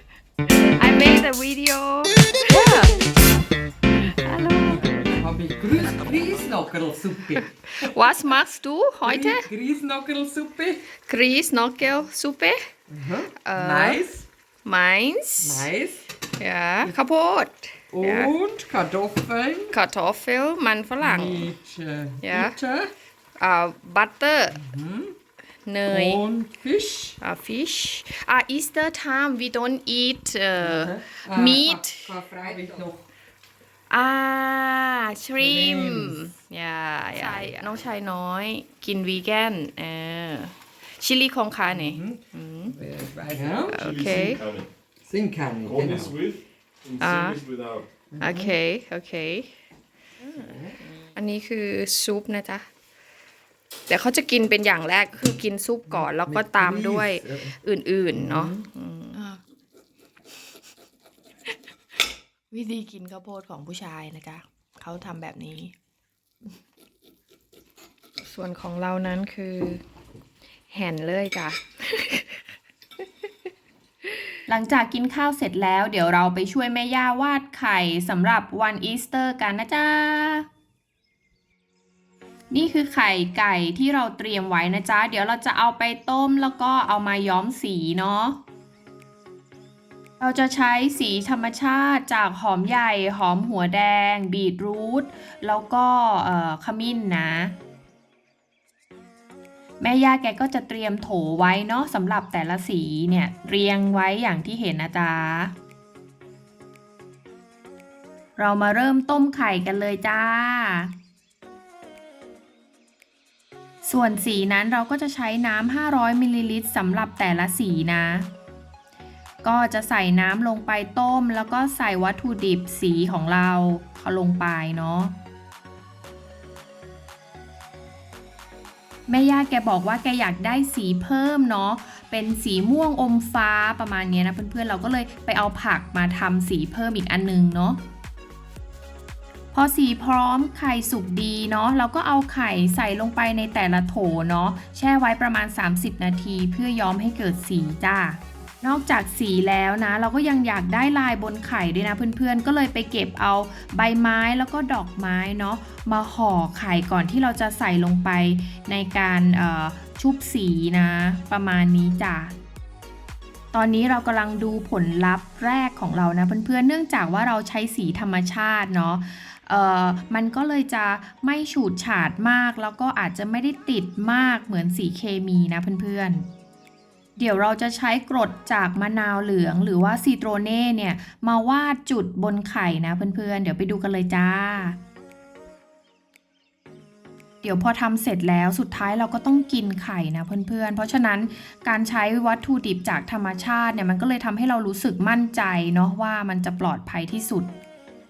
I made the video. Ja. Hallo. Hab ich Grüß, Grießnockerlsuppe. Was machst du heute? Grießnockerlsuppe. Grießnockerlsuppe. Mhm. Äh, uh-huh. uh, Mais. Mais. Mais. Ja, Kaputt. Und ja. Kartoffeln. Kartoffeln, man verlangt. Mit, äh, uh, ja. Butter. Äh, Butter. Mhm. เนย Und Fisch. อ่า fish อ่า Easter time we don't eat uh, Ah, meat Kar- Karfreitag noch. อ่า shrimp Shrimp อย่าอย่าน้องชายน้อย กินวีแกนเออชิลลี่ของคาเนี่ย Äh, weiß ja. Okay. Sind keine. Sind keine. Corn Genau. is with and Ah. sin is without. โอเค โอเค อันนี้คือซุปนะจ๊ะ เดี๋ยวเขาจะกินเป็นอย่างแรกก็คือกินซุปก่อนแล้วก็ตามด้วยอื่นๆเนาะอืมวิธีกินข้าวโพดของผู้ชายนะจ๊ะเขาทำแบบนี้ ส่วนของเรานั้นคือแห่นเลยจ้ะ หลังจากกินข้าวเสร็จแล้ว เดี๋ยวเราไปช่วยแม่ย่าวาดไข่สำหรับวันอีสเตอร์กันนะจ๊ะ นี่คือไข่ไก่ที่เราเตรียมไว้นะจ๊ะ เดี๋ยวเราจะเอาไปต้มแล้วก็เอามาย้อมสีเนาะ เราจะใช้สีธรรมชาติจากหอมใหญ่ หอมหัวแดง บีทรูท แล้วก็ขมิ้นนะ แม่ย่าแกก็จะเตรียมโถไว้เนาะสำหรับแต่ละสีเนี่ยเรียงไว้อย่างที่เห็นนะจ๊ะเรามาเริ่มต้มไข่กันเลยจ้า ส่วนสีนั้นเราก็จะใช้น้ำ 500มิลลิลิตรสำหรับแต่ละสีนะ ก็จะใส่น้ำลงไปต้ม แล้วก็ใส่วัตถุดิบสีของเราเขาลงไปเนาะแม่ย่าแกบอกว่าแกอยากได้สีเพิ่มเนาะ เป็นสีม่วงอมฟ้าประมาณนี้นะเพื่อนๆ เราก็เลยไปเอาผักมาทำสีเพิ่มอีกอันนึงเนาะ พอสีพร้อมไข่สุกดีเนาะเราก็เอาไข่ใส่ลงไปในแต่ละโถเนาะแช่ไว้ประมาณ 30 นาทีเพื่อย้อมให้เกิดสีจ้านอกจากสีแล้วนะ เราก็ยังอยากได้ลายบนไข่ด้วยนะเพื่อนๆ ก็เลยไปเก็บเอาใบไม้แล้วก็ดอกไม้เนาะมาห่อไข่ก่อนที่เราจะใส่ลงไปในการชุบสีนะ ประมาณนี้จ้ะ ตอนนี้เรากำลังดูผลลัพธ์แรกของเรานะเพื่อนๆ เนื่องจากว่าเราใช้สีธรรมชาติเนาะมันก็เลยจะไม่ฉูดฉาดมาก แล้วก็อาจจะไม่ได้ติดมากเหมือนสีเคมีนะเพื่อนๆเดี๋ยวเราจะใช้กรดจากมะนาวเหลืองหรือว่าซีโตรเน่เนี่ย มาวาดจุดบนไข่นะเพื่อนๆ เดี๋ยวไปดูกันเลยจ้า เดี๋ยวพอทำเสร็จแล้วสุดท้ายเราก็ต้องกินไข่นะเพื่อนๆ เพราะฉะนั้นการใช้วัตถุดิบจากธรรมชาติเนี่ยมันก็เลยทำให้เรารู้สึกมั่นใจเนาะว่ามันจะปลอดภัยที่สุด